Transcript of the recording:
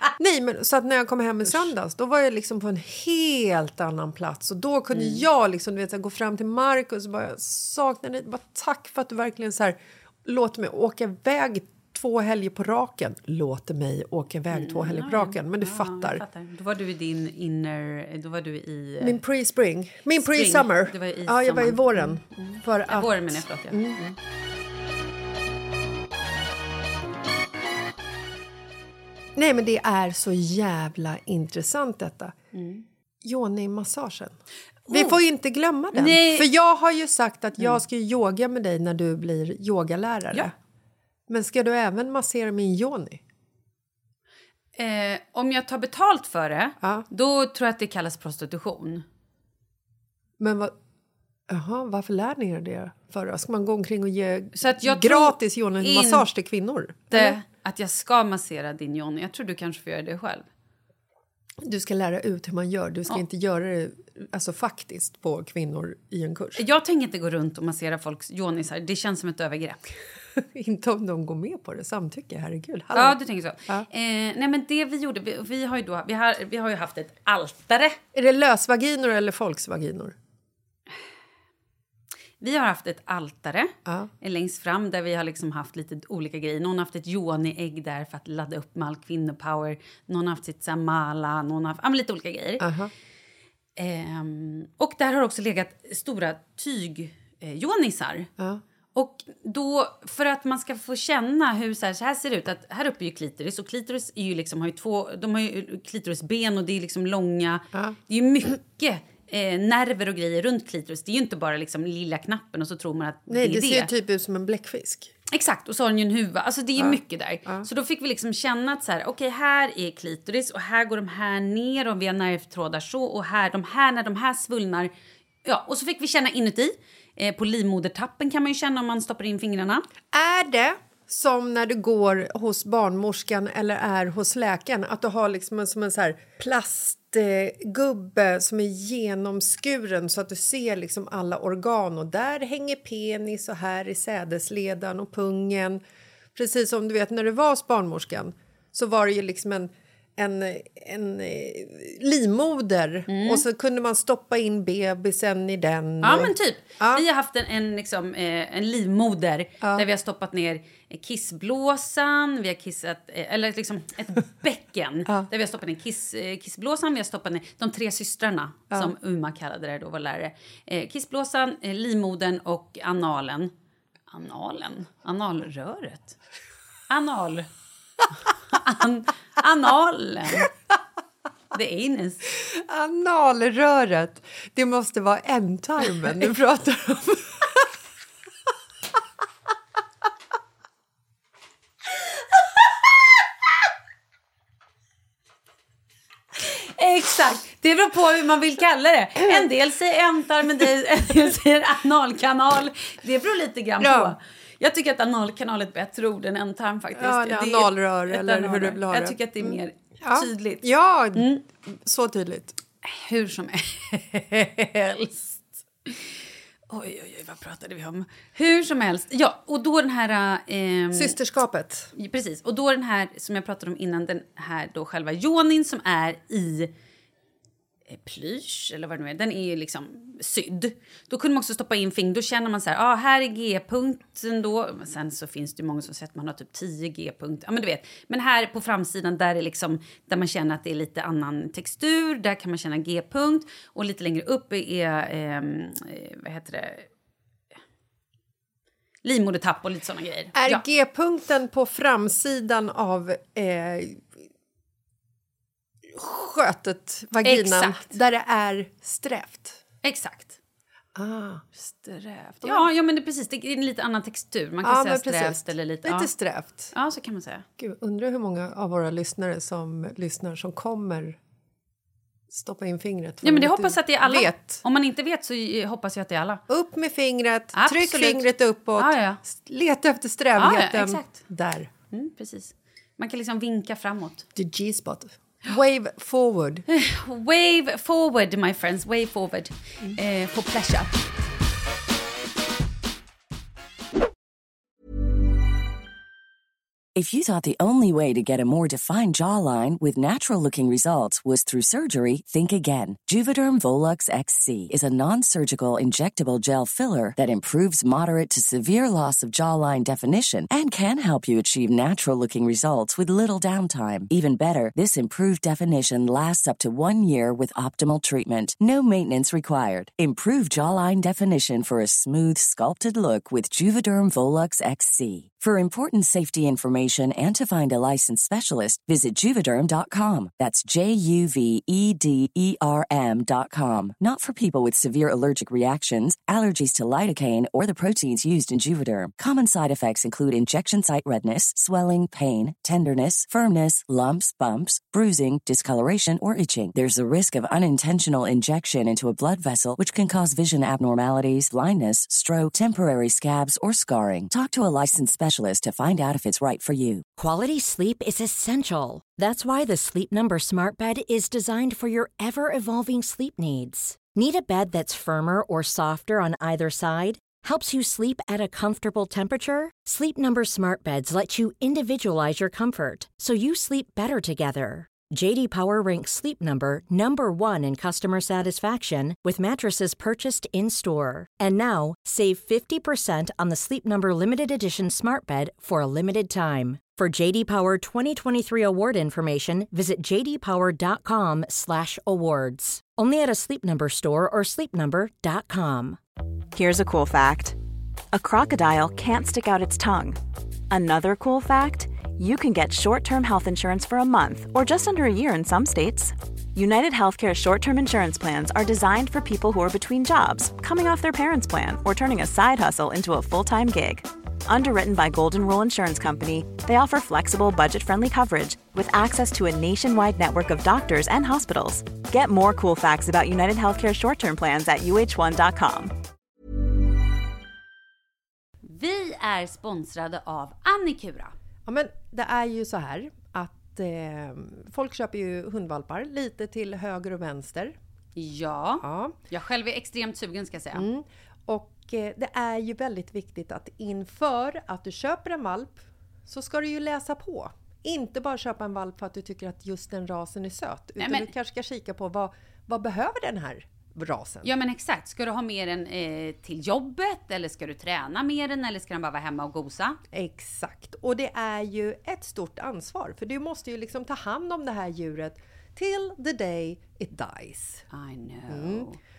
nej men så att när jag kom hem i söndags, då var jag liksom på en helt annan plats. Och då kunde Mm. jag liksom, du vet, så här, gå fram till Markus och bara jag saknar dig. Bara tack för att du verkligen så här, låter mig åka iväg två helger på raken. Låter mig åka iväg två helger på raken. Men du Jag fattar. fattar. Då var du i din inner... Då var du i... Min pre-spring. Min Spring. pre-summer. Det var i ja, jag var i sommaren. våren. För att, Vår menar jag, förlåt. Ja. Mm. Nej, men det är så jävla intressant detta. Mm. Yoni-massagen. Vi får ju inte glömma den. Oh. Nej. Mm. För jag har ju sagt att jag ska ju yoga med dig när du blir yogalärare. Ja. Men ska du även massera min Johnny? Eh, om jag tar betalt för det, Ja. då tror jag att det kallas prostitution. Men vad... Jaha, varför lär ni er det för? då? Ska man gå omkring och ge Så att jag gratis tror Johnny-massage till kvinnor? Inte att jag ska massera din Johnny. Jag tror du kanske får göra det själv. Du ska lära ut hur man gör. Du ska inte göra det alltså, faktiskt på kvinnor i en kurs. Jag tänker inte gå runt och massera folks Johnnysar. Det känns som ett övergrepp. inte om de går med på det. Samtycke, herregud. Hallå. Ja, du tänker så. Ja. Eh, nej, men det vi gjorde... Vi, vi, har ju då, vi, har, vi har ju haft ett altare. Är det lösvaginor eller folksvaginor? Vi har haft ett altare Ja. längst fram där vi har liksom haft lite olika grejer. Någon har haft ett Johnny-ägg där för att ladda upp med all kvinnopower. Någon har haft sitt samala, någon har haft ja, men lite olika grejer. Aha. Ehm, och där har också legat stora tyg-jonisar. Ja. Och då, för att man ska få känna hur så här, så här ser det ut, att här uppe är ju klitoris och klitoris är ju liksom, har ju två, de har ju klitorisben och det är liksom långa, det är ju mycket eh, nerver och grejer runt klitoris. Det är ju inte bara liksom lilla knappen och så tror man att Nej, det det, är det. ser ju typ ut som en bläckfisk. Exakt, och så har den ju en huva. Alltså det är mycket där. Så då fick vi liksom känna att så här, okej här är klitoris och här går de här ner och vi har nervtrådar så och här, de här, när de här svullnar. Ja, och så fick vi känna inuti. Eh, på livmodertappen kan man ju känna om man stoppar in fingrarna. Är det som när du går hos barnmorskan eller är hos läkaren att du har liksom en, som en så här plastgubbe som är genomskuren så att du ser liksom alla organ och där hänger penis och här i sädesledan och pungen. Precis som du vet när du var hos barnmorskan så var det ju liksom en en, en eh, livmoder och så kunde man stoppa in bebisen i den. Mm. Ja, och- men typ. Ja. Vi har haft en, en, liksom, eh, en livmoder där vi har stoppat ner eh, kissblåsan, vi har kissat, eh, eller liksom ett bäcken där vi har stoppat ner kiss, eh, kissblåsan, vi har stoppat ner de tre systrarna som Uma kallade det då, vår lärare. Eh, Kissblåsan, eh, livmodern och analen. Analen? Analröret? Anal. An, analen. Det är Ines. Analröret. Det måste vara ändtarmen du pratar om. Exakt. Det beror på hur man vill kalla det. En del säger ändtarmen, det- en del säger analkanal. Det beror lite grann Ja. på. Jag tycker att analkanal är ett bättre ord än ändtarm faktiskt. Ja, det är ett- analrör ett eller hur analrör. du vill ha Jag det. Mm. tycker att det är mer tydligt. Mm. Ja, så tydligt. Hur som helst. Oj, oj, oj, vad pratade vi om? Hur som helst. Ja, och då den här... ehm, Systerskapet. Ja, Precis. Och då den här som jag pratade om innan, den här då själva jonin som är i eh, plysch eller vad det nu är, den är ju liksom sydd. Då kunde man också stoppa in fing. Då känner man så här, ah, här är G-punkten då. Men sen så finns det ju många som säger att man har typ 10 G-punkter. Ja, men du vet. Men här på framsidan där är liksom där man känner att det är lite annan textur. Där kan man känna G-punkt och lite längre upp är ehm, eh, vad heter det? Livmodertapp och lite såna grejer. Är Ja. G-punkten på framsidan av eh, skötet, vaginan, Exakt. där det är strävt? Exakt. Ah, Strävt. Ja, ja men det, precis. Det är en lite annan textur. Man kan Typ, ja, säga men precis. strävt eller lite... lite ja. strävt. ja, så kan man säga. Gud, undrar hur många av våra lyssnare som lyssnar som kommer stoppa in fingret. Ja, men det Inte hoppas jag att det är alla. Vet. Om man inte vet så eh, hoppas jag att det är alla. Upp med fingret, Absolut. tryck fingret uppåt. Ja, ja. s- Leta efter strävheten. Ja, ja, exakt. Där. Mm, precis. Man kan liksom vinka framåt. The G-spot. Wave forward. Wave forward, my friends. Wave forward. Mm. Eh, på pleasure. If you thought the only way to get a more defined jawline with natural looking results was through surgery, think again. Juvederm Volux XC is a non surgical injectable gel filler that improves moderate to severe loss of jawline definition and can help you achieve natural looking results with little downtime. Even better, this improved definition lasts up to one year with optimal treatment. No maintenance required. Improve jawline definition for a smooth, sculpted look with Juvederm Volux XC. For important safety information and to find a licensed specialist, visit juvederm.com. That's J U V E D E R M.com. Not for people with severe allergic reactions, allergies to lidocaine, or the proteins used in Juvederm. Common side effects include injection site redness, swelling, pain, tenderness, firmness, lumps, bumps, bruising, discoloration, or itching. There's a risk of unintentional injection into a blood vessel, which can cause vision abnormalities, blindness, stroke, temporary scabs, or scarring. Talk to a licensed specialist to find out if it's right for you. Quality sleep is essential. That's why the Sleep Number Smart Bed is designed for your ever evolving sleep needs. Need a bed that's firmer or softer on either side? Helps you sleep at a comfortable temperature? Sleep Number Smart Beds let you individualize your comfort so you sleep better together. JD Power ranks Sleep Number number 1 in customer satisfaction with mattresses purchased in-store. And now, save 50% on the Sleep Number limited edition Smart Bed for a limited time. For JD Power 2023 award information, visit jdpower.com/awards. Only at a Sleep Number store or sleepnumber.com. Here's a cool fact a crocodile can't stick out its tongue. Another cool fact you can get short term health insurance for a month or just under a year in some states. United Healthcare short term insurance plans are designed for people who are between jobs, coming off their parents' plan, or turning a side hustle into a full time gig. Underwritten by Golden Rule Insurance Company, they offer flexible, budget friendly coverage with access to a nationwide network of doctors and hospitals. Get more cool facts about United Healthcare short term plans at uh1.com. Vi är sponsrade av Annikura. Ja, men det är ju så här att eh, folk köper ju hundvalpar lite till höger och vänster. Ja, Ja. jag själv är extremt sugen ska jag säga. Mm. Och eh, det är ju väldigt viktigt att inför att du köper en valp så ska du ju läsa på. Inte bara köpa en valp för att du tycker att just den rasen är söt. Utan men- du kanske ska kika på vad, vad behöver den här rasen? Ja men exakt, ska du ha med den eh, till jobbet eller ska du träna med den eller ska den bara vara hemma och gosa? Exakt. Och det är ju ett stort ansvar. För du måste ju liksom ta hand om det här djuret till the day it dies. I know. Mm.